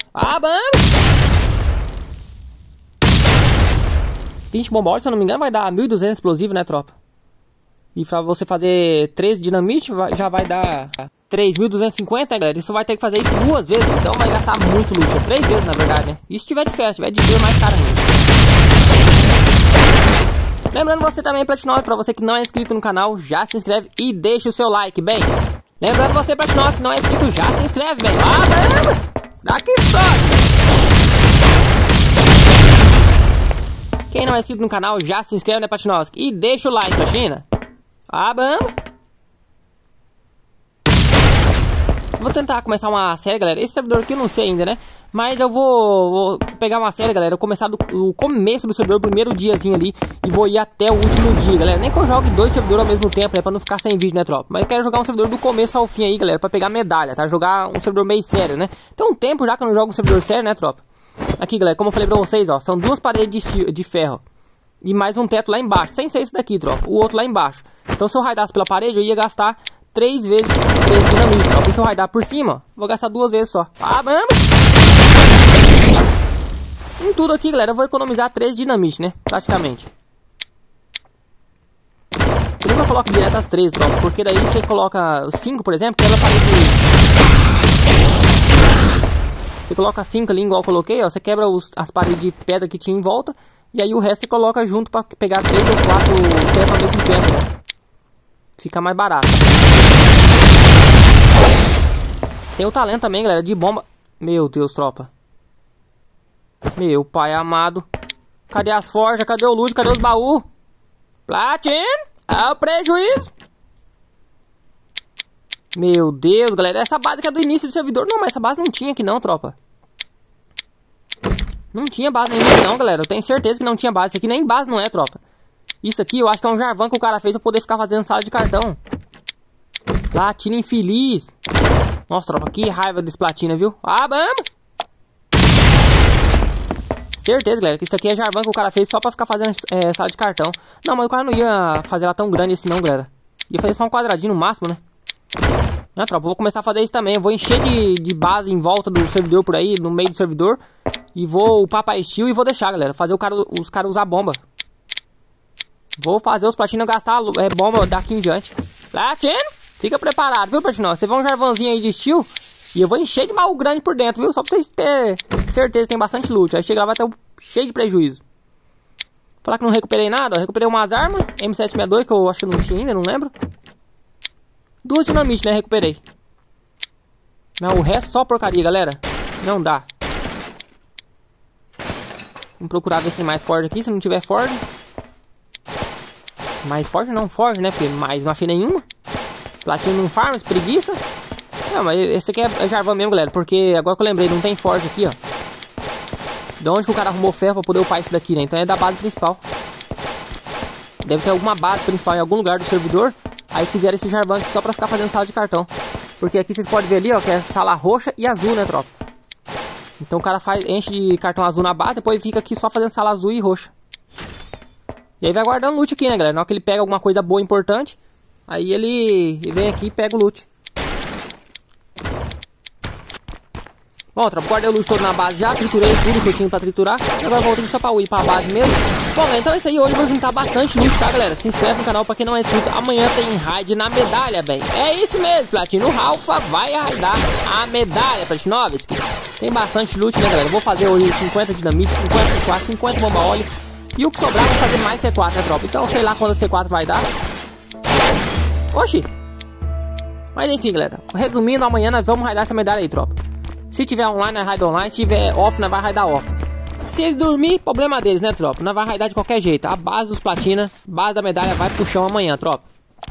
Ah, vamos! 20 bomba óleo, se eu não me engano, vai dar 1.200 explosivo, né, tropa? E pra você fazer 13 dinamite, já vai dar 3.250, né, galera? Isso vai ter que fazer isso duas vezes, então vai gastar muito luxo. Três vezes, na verdade, né? Se tiver de festa, tiver de estilo, mais caro ainda. Lembrando você também, Platinosa, pra você que não é inscrito no canal, já se inscreve e deixa o seu like, bem. Lembrando você, Platinosa, se não é inscrito, já se inscreve, bem. Ah, caramba! Dá que explode! Quem não é inscrito no canal, já se inscreve, né, Platinoski? E deixa o like, Platina. Ah, bamba! Vou tentar começar uma série, galera. Esse servidor aqui eu não sei ainda, né? Mas eu vou, vou pegar uma série, galera. Começar do, começo do servidor, primeiro diazinho ali. E vou ir até o último dia, galera. Nem que eu jogue dois servidores ao mesmo tempo, né? Pra não ficar sem vídeo, né, tropa? Mas eu quero jogar um servidor do começo ao fim aí, galera. Pra pegar medalha, tá? Jogar um servidor meio sério, né? Tem um tempo já que eu não jogo um servidor sério, né, tropa? Aqui, galera, como eu falei pra vocês, ó. São duas paredes de, de ferro. E mais um teto lá embaixo. Sem ser esse daqui, tropa. O outro lá embaixo. Então, se eu raidasse pela parede, eu ia gastar três vezes três dinamite, ó. E se eu raidar por cima, vou gastar duas vezes só. Ah, vamos! Em tudo aqui, galera, eu vou economizar três dinamite, né? Praticamente. Eu nunca coloco direto as três, tropa. Porque daí você coloca cinco, por exemplo, quebra a parede... Você coloca cinco ali, igual eu coloquei, ó. Você quebra os, as paredes de pedra que tinha em volta. E aí o resto você coloca junto pra pegar três ou quatro teto ao mesmo tempo, né? Fica mais barato. Tem o talento também, galera, de bomba. Meu Deus, tropa. Meu pai amado. Cadê as forjas? Cadê o loot? Cadê os baús? Platin! É o prejuízo! Meu Deus, galera. Essa base que é do início do servidor. Não, mas essa base não tinha aqui não, tropa. Não tinha base nenhuma não, galera. Eu tenho certeza que não tinha base. Isso aqui nem base não é, tropa. Isso aqui eu acho que é um jarvan que o cara fez pra poder ficar fazendo sala de cartão. Platina infeliz. Nossa, tropa, que raiva desse platina, viu? Ah, vamos! Certeza, galera, que isso aqui é jarvan que o cara fez só pra ficar fazendo é, sala de cartão. Não, mas o cara não ia fazer ela tão grande assim não, galera. Ia fazer só um quadradinho no máximo, né? Né, tropa? Vou começar a fazer isso também. Eu vou encher de, de base em volta do servidor por aí, no meio do servidor. E vou upar pra estilo e vou deixar, galera. Fazer o cara, os caras usar bomba. Vou fazer os platinos gastar é, bomba daqui em diante. Platino, fica preparado, viu, Platino? Você vê um jarvãozinho aí de estilo. E eu vou encher de baú grande por dentro, viu? Só pra vocês terem certeza que tem bastante loot. Aí chega lá vai ter cheio de prejuízo. Falar que não recuperei nada, eu recuperei umas armas. M762 que eu acho que não tinha ainda, não lembro. Duas dinamite, né? Recuperei. Não, o resto só porcaria, galera. Não dá. Vamos procurar ver se tem mais Ford aqui. Se não tiver Ford. Mais Ford não Ford, né? Porque mais não achei nenhuma. Platinum Farms, preguiça. Não, mas esse aqui é, é Jarvan mesmo, galera. Porque agora que eu lembrei, não tem Ford aqui, ó. De onde que o cara arrumou ferro pra poder upar isso daqui, né? Então é da base principal. Deve ter alguma base principal em algum lugar do servidor. Aí fizeram esse Jarvan aqui só pra ficar fazendo sala de cartão. Porque aqui vocês podem ver ali, ó, que é sala roxa e azul, né, tropa? Então o cara faz, enche de cartão azul na base, depois fica aqui só fazendo sala azul e roxa. E aí vai guardando loot aqui, né, galera? Na hora que ele pega alguma coisa boa, importante, aí ele, ele vem aqui e pega o loot. Bom, tropa, guardei o loot todo na base já, triturei tudo que eu tinha pra triturar. Agora voltei só pra ir pra base mesmo. Bom, então é isso aí. Hoje eu vou juntar bastante loot, tá, galera? Se inscreve no canal pra quem não é inscrito. Amanhã tem raid na medalha, bem. É isso mesmo, Platino. Ralfa vai raidar a medalha, Platinovski. Tem bastante loot, né, galera? vou fazer hoje 50 dinamite, 50 C4, 50 bomba óleo. E o que sobrar, vou fazer mais C4, né, tropa? Então, sei lá quando C4 vai dar. Oxi. Mas enfim, galera. Resumindo, amanhã nós vamos raidar essa medalha aí, tropa. Se tiver online, nós raida online. Se tiver off, nós vai raidar off. Se ele dormir, problema deles, né, tropa? Nós vai raidar de qualquer jeito. A base dos platina, base da medalha vai pro chão amanhã, tropa.